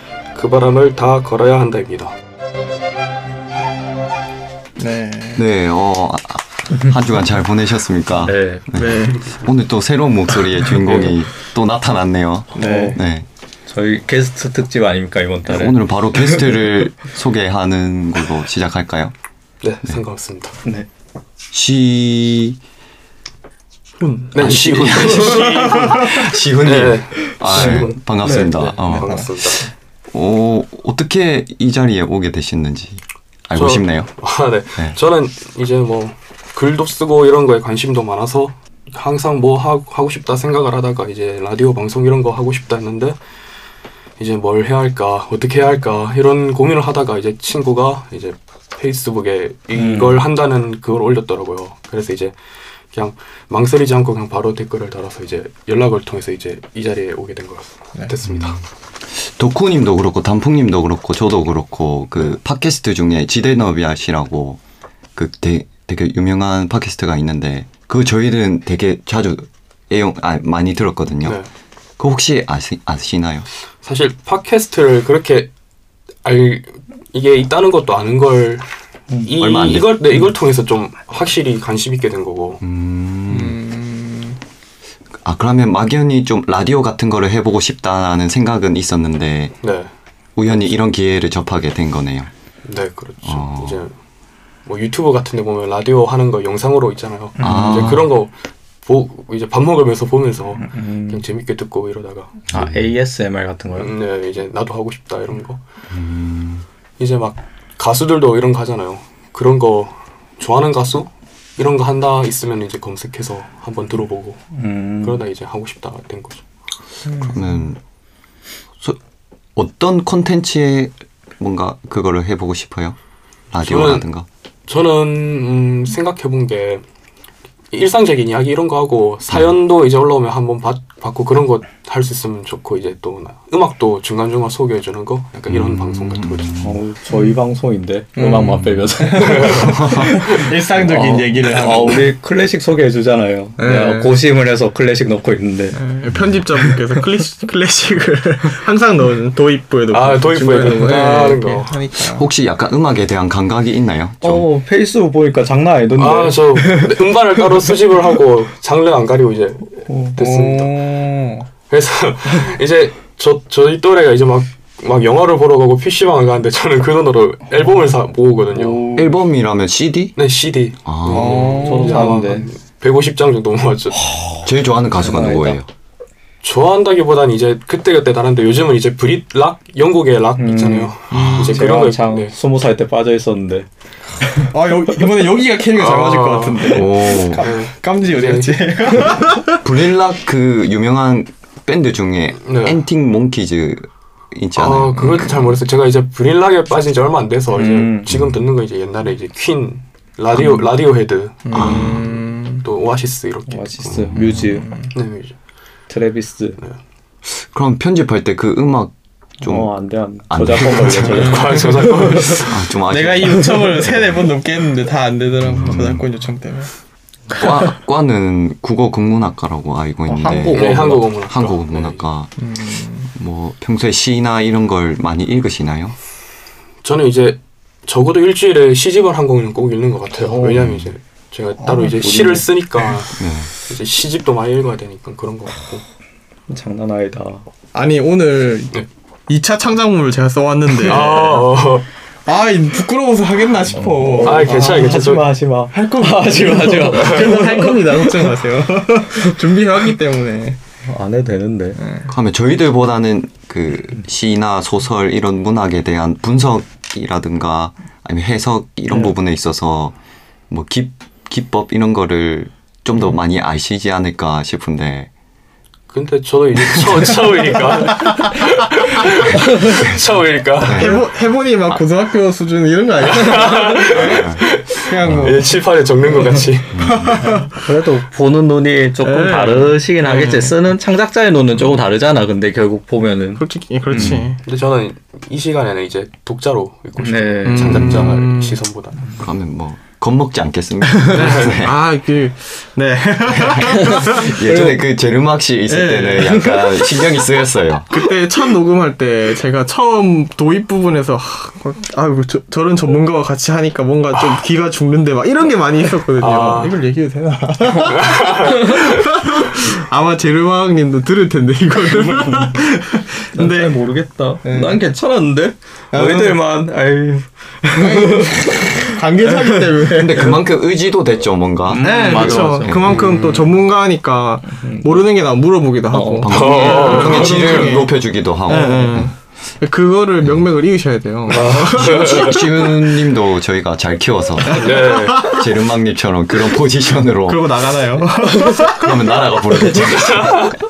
그 바람을 다 걸어야 한다입니다. 네. 네, 어, 한 주간 잘 보내셨습니까? 네. 네. 오늘 또 새로운 목소리의 주인공이 또 나타났네요. 네. 네. 저희 게스트 특집 아닙니까 이번 네. 달에? 오늘은 바로 게스트를 소개하는 걸로 시작할까요? 네, 상관없습니다. 네. 시, 네, 시훈. 시훈님. 네, 아, 시훈. 네, 반갑습니다. 네, 어. 반갑습니다. 어, 어떻게 이 자리에 오게 되셨는지 알고 저- 싶네요. 아, 네. 네. 저는 이제 뭐 글도 쓰고 이런 거에 관심도 많아서 항상 뭐 하, 하고 싶다 생각을 하다가 이제 라디오 방송 이런 거 하고 싶다 했는데 이제 뭘 해야 할까 어떻게 해야 할까 이런 고민을 하다가 이제 친구가 이제 페이스북에 이걸 한다는 그걸 올렸더라고요. 그래서 이제 그냥 망설이지 않고 그냥 바로 댓글을 달아서 이제 연락을 통해서 이제 이 자리에 오게 된 네. 거였습니다. 됐습니다. 도쿠님도 그렇고 단풍님도 그렇고 저도 그렇고 그 팟캐스트 중에 지대너비아시라고 그 되, 되게 유명한 팟캐스트가 있는데 그 저희는 되게 자주 애용 아 많이 들었거든요. 네. 그 혹시 아시, 아시나요? 사실 팟캐스트를 그렇게 알 이게 있다는 것도 아는 걸 이, 음, 얼마 안 됐- 이걸 네, 이걸 통해서 좀 확실히 관심 있게 된 거고 음. 음, 아 그러면 막연히 좀 라디오 같은 거를 해보고 싶다는 생각은 있었는데 네, 우연히 이런 기회를 접하게 된 거네요. 네 그렇죠 어. 이제 뭐 유튜브 같은데 보면 라디오 하는 거 영상으로 있잖아요 아. 이제 그런 거 보, 이제 밥 먹으면서 보면서 그냥 음. 재밌게 듣고 이러다가 아 ASMR 같은 거요? 네 이제 나도 하고 싶다 이런 거 음. 이제 막 가수들도 이런 거 하잖아요 그런 거 좋아하는 가수 이런 거 한다 있으면 이제 검색해서 한번 들어보고 음. 그러다 이제 하고 싶다 된 거죠. 그러면 소- 어떤 콘텐츠에 뭔가 그거를 해보고 싶어요? 라디오라든가. 저는 음, 생각해본 게 일상적인 이야기 이런 거 하고 사연도 이제 올라오면 한번 받, 받고 그런 거 할 수 있으면 좋고 이제 또 나- 음악도 중간중간 소개해 주는 거 약간 이런 방송 같은 거죠. 어우, 저희 방송인데 음악만 빼면서 일상적인 어, 얘기를 아, 하고. 우리 클래식 소개해 주잖아요. 네. 내가 고심을 해서 클래식 넣고 있는데 예, 편집자분께서 클래식, 클래식을 항상 넣는 도입부에도 아, 도입부에 네. 중간에 넣는 거. 이렇게 그런 거. 하니까. 혹시 약간 음악에 대한 감각이 있나요? 좀? 어 페이스북 보니까 장난 아니던데. 아 저 음반을 따로 수집을 하고 장르 안 가리고 이제 어, 됐습니다. 어. 그래서 이제 저 저희 또래가 이제 막 막 영화를 보러 가고 PC방을 가는데 저는 그 돈으로 앨범을 사 모으거든요. 오. 앨범이라면 CD? 네, CD. 아, 어, 음, 저도 이제 사는데. 150장 정도 모았죠. 제일 좋아하는 가수가 대단하다. 누구예요? 좋아한다기보단 이제 그때 그때 다른데 요즘은 이제 브릿 락 영국의 락 있잖아요. 이제 그런 제가 걸 참 네. 스무 살 때 빠져 있었는데 아, 여, 이번에 여기가 캐리가 잘 맞을 것 아. 같은데. 오, 깜지 네. 어디였지? 브릴락 그 유명한 밴드 중에 네. 엔팅 몽키즈 있지 않아요? 아 그건 잘 모르겠어요. 제가 이제 브릿 락에 빠진 지 얼마 안 돼서 음. 이제 지금 듣는 거 이제 옛날에 이제 퀸 라디오 라디오 헤드 아, 또 오아시스 이렇게 오아시스, 뮤즈, 네, 이제. 트래비스. 그럼 편집할 때 그 음악 좀 좀 어안돼 안. 돼. 안 아, 저작권 걸려 저작권. 과학 저작권 아, 좀 아쉽. 내가 이 요청을 세네 번 넘게 했는데 다 안 음. 되더라고. 저작권 요청 때문에. 과 과는 국어 국문학과라고 알고 있는데 한국어. 음. 네, 한국어 문학 한국어 문학과 뭐 평소에 시나 이런 걸 많이 읽으시나요? 저는 이제 적어도 일주일에 시집을 한 권은 꼭 읽는 것 같아요. 오. 왜냐면 이제 제가 따로 이제 좋네. 시를 쓰니까 네. 이제 시집도 많이 읽어야 되니까 그런 것 같고 장난 아니다. 아니 오늘 네. 2차 창작물을 제가 써왔는데 아, 어. 아 이- 부끄러워서 하겠나 싶어 아, 아, 괜찮아요, 괜찮아요. 하지마 하지마. 할 거. 하지마 하지마. 그래서 할 겁니다 걱정 마세요 준비해왔기 때문에 안 해도 되는데. 그러면 저희들보다는 그 시나 소설 이런 문학에 대한 분석이라든가 아니면 해석 네. 이런 부분에 있어서 뭐 기, 기법 이런 거를 좀 더 많이 아시지 않을까 싶은데 근데 저도 이제 처, 처음이니까 처음이니까 해보, 해보니 막 고등학교 수준 이런 거 아니야? 그냥 뭐 이제 칠판에 적는 것 같이 그래도 보는 눈이 조금 네. 다르시긴 하겠지. 쓰는 창작자의 눈은 조금 다르잖아. 근데 결국 보면은 솔직히 그렇지 근데 저는 이 시간에는 이제 독자로 읽고 싶어요 네. 창작자 음. 시선보다 그러면 뭐 겁먹지 않겠습니다. 네. 아, 그, 네. 예전에 그 제르막실 있을 네. 때는 약간 신경이 쓰였어요. 그때 첫 녹음할 때 제가 처음 도입 부분에서 하, 아, 저, 저런 전문가와 같이 하니까 뭔가 좀 귀가 죽는데 막 이런 게 많이 있었거든요. 아. 이걸 얘기해도 되나? 아마 제르마왕님도 들을 텐데 이거는. 근데 근데 모르겠다. 네. 아, 난 괜찮았는데 너희들만 아유 관계자기 때문에. 근데 그만큼 의지도 됐죠, 뭔가. 네, 음, 맞아, 그렇죠. 맞아. 그만큼 또 전문가니까 모르는 게 나 물어보기도 하고. 방송의 어, 의 질을 방송이. 높여주기도 하고. 네, 네. 그거를 명맥을 이으셔야 돼요. 시우님도 저희가 잘 키워서 네. 제르막님처럼 그런 포지션으로 그러고 나가나요? 그러면 나라가 부르겠죠.